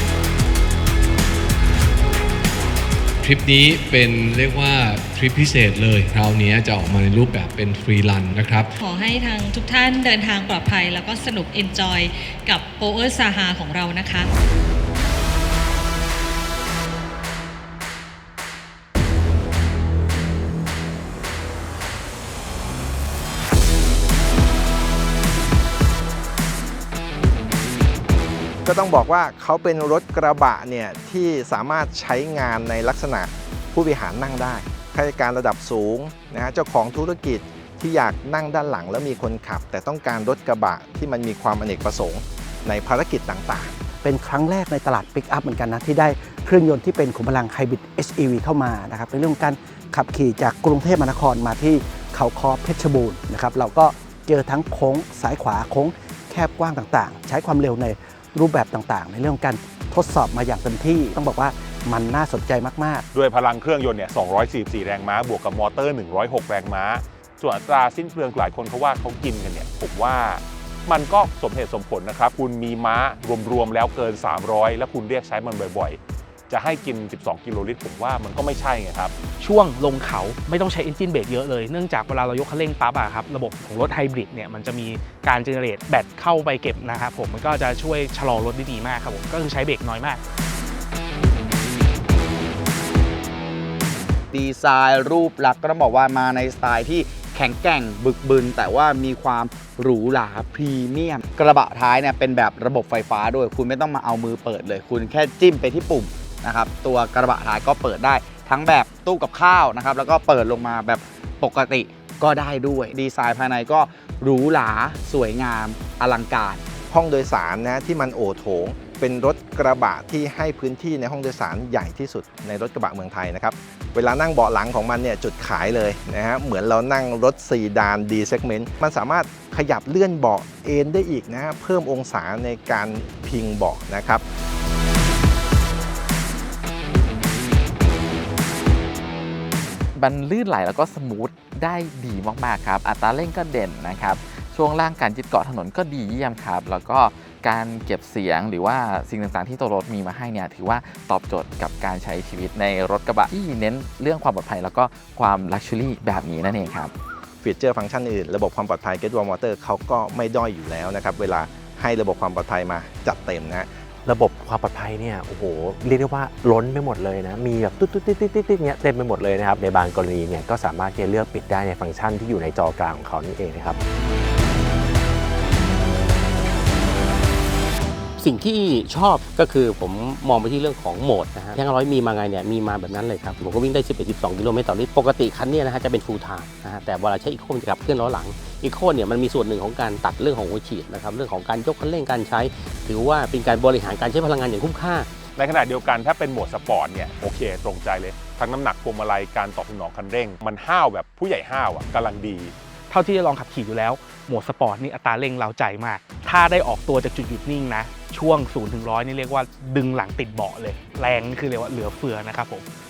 ริปนี้เป็นเรียกว่าทริปพิเศษเลย คราวนี้จะออกมาในรูปแบบเป็นฟรีลันนะครับ ขอให้ทางทุกท่านเดินทางปลอดภัย แล้วก็สนุกเอนจอยกับโปเออร์ซาฮาของเรานะคะ ก็ต้องบอกว่าเขาเป็นรถกระบะเนี่ยที่สามารถใช้งานในลักษณะผู้บริหารนั่งได้ข้าราชการระดับสูงนะฮะเจ้าของธุรกิจที่อยากนั่งด้านหลังแล้วมีคนขับ แต่ต้องการรถกระบะที่มันมีความอเนกประสงค์ในภารกิจต่างๆ เป็นครั้งแรกในตลาดปิกอัพเหมือนกันนะ ที่ได้เครื่องยนต์ที่เป็นขุมพลังไฮบริด HEV เข้ามานะครับในเรื่องการขับขี่จากกรุงเทพมหานครมาที่เขาคอเพชรบูรณ์นะครับเราก็เจอทั้งโค้งซ้ายขวาโค้งแคบกว้างต่างๆ ใช้ความเร็วใน รูปแบบต่างๆ ในเรื่องของการทดสอบมาอย่างเต็มที่ต้องบอกว่ามันน่าสนใจมากๆด้วยพลังเครื่องยนต์เนี่ย 244 แรงม้า บวกกับมอเตอร์ 106 แรงม้า ส่วนอัตราสิ้นเปลืองหลายคนเขาว่าเขากินกันเนี่ย ผมว่ามันก็สมเหตุสมผลนะครับ คุณมีม้ารวมๆแล้วเกิน 300 แล้วคุณเรียกใช้มันบ่อยๆ จะให้กิน 12 กิโลลิตรผมว่ามันก็ไม่ใช่ไงครับ ช่วงลงเขาไม่ต้องใช้เอนจินเบรกเยอะเลย เนื่องจากเวลาเรายกคันเร่งปั๊บอะครับ ระบบของรถไฮบริดเนี่ยมันจะมีการเจเนเรตแบตเข้าไปเก็บนะครับผม มันก็จะช่วยชะลอรถได้ดีมากครับผม ก็คือใช้เบรกน้อยมาก ดีไซน์รูปลักษณ์ก็ต้องบอกว่ามาในสไตล์ที่แข็งแกร่งบึกบึน แต่ว่ามีความหรูหราพรีเมียม กระบะท้ายเนี่ยเป็นแบบระบบไฟฟ้าด้วย คุณไม่ต้องมาเอามือเปิดเลย คุณแค่จิ้มไปที่ปุ่มนะครับตัวกระบะท้ายก็เปิดได้ ทั้งแบบตู้กับข้าวนะครับแล้วก็เปิดลงมาแบบปกติก็ได้ด้วย ดีไซน์ภายในก็หรูหราสวยงามอลังการ ห้องโดยสารนะที่มันโอโถง เป็นรถกระบะที่ให้พื้นที่ในห้องโดยสารใหญ่ที่สุดในรถกระบะเมืองไทยนะครับเวลานั่งเบาะหลังของมันเนี่ยจุดขายเลยนะฮะเหมือนเรานั่งรถซีดาน D segment มันสามารถขยับเลื่อนเบาะเอนได้อีกนะฮะเพิ่มองศาในการพิงเบาะนะครับ มันลื่นไหลแล้วก็สมูทได้ดีมากๆครับ อัตราเร่งก็เด่นนะครับ ช่วงล่างการยึดเกาะถนนก็ดีเยี่ยมครับ แล้วก็การเก็บเสียงหรือว่าสิ่งต่างๆที่ตัวรถมีมาให้เนี่ยถือว่าตอบโจทย์กับการใช้ชีวิตในรถกระบะที่เน้นเรื่องความปลอดภัย แล้วก็ความลักชัวรี่แบบนี้นั่นเองครับฟีเจอร์ฟังก์ชันอื่น ระบบความปลอดภัย Get Warm Water เขาก็ไม่ด้อยอยู่แล้วนะครับ เวลาให้ระบบความปลอดภัยมาจัดเต็มนะฮะ ระบบความปลอดภัยเนี่ยโอ้โหเรียกได้ว่าล้นไปหมดเลยนะมีแบบตุ๊ดตุ๊ดติ๊ดติ๊ดติ๊ดเนี้ยเต็มไปหมดเลยนะครับในบางกรณีเนี่ยก็สามารถที่จะเลือกปิดได้ในฟังก์ชันที่อยู่ในจอกลางของเขานี่เองนะครับ สิ่งที่ชอบก็คือผมมองไปที่เรื่องของโหมดนะฮะแท่งร้อยมีมาไงเนี่ยมีมาแบบนั้นเลยครับผมก็วิ่งได้ 11 12 กิโลเมตรต่อลิตรปกติคันเนี้นะฮะจะเป็นฟูลไทม์นะฮะแต่เวลาใช้อีโคมันจะขับเคลื่อนล้อหลังอีโคเนี่ยมันมีส่วนหนึ่งของการตัดเรื่องของหัวฉีดนะครับเรื่องของการยกคันเร่งการใช้ ถือว่าเป็นการบริหารการใช้พลังงานอย่างคุ้มค่าในขณะเดียวกันถ้าเป็นโหมดสปอร์ตเนี่ยโอเค ตรงใจเลย ทั้งน้ำหนักพวงมาลัยการตอบสนองคันเร่ง มันห้าวแบบผู้ใหญ่ห้าวอะกำลังดี เท่าที่ได้ลองขับขี่อยู่แล้วโหมดสปอร์ตนี่อัตราเร่งเราใจมาก ถ้าได้ออกตัวจากจุดหยุดนิ่งนะ ช่วง0ูนย์ถึงร้อยนี่เรียกว่าดึงหลังติดเบาะเลย แรงนี่คือเรียกว่าเหลือเฟือนะครับผม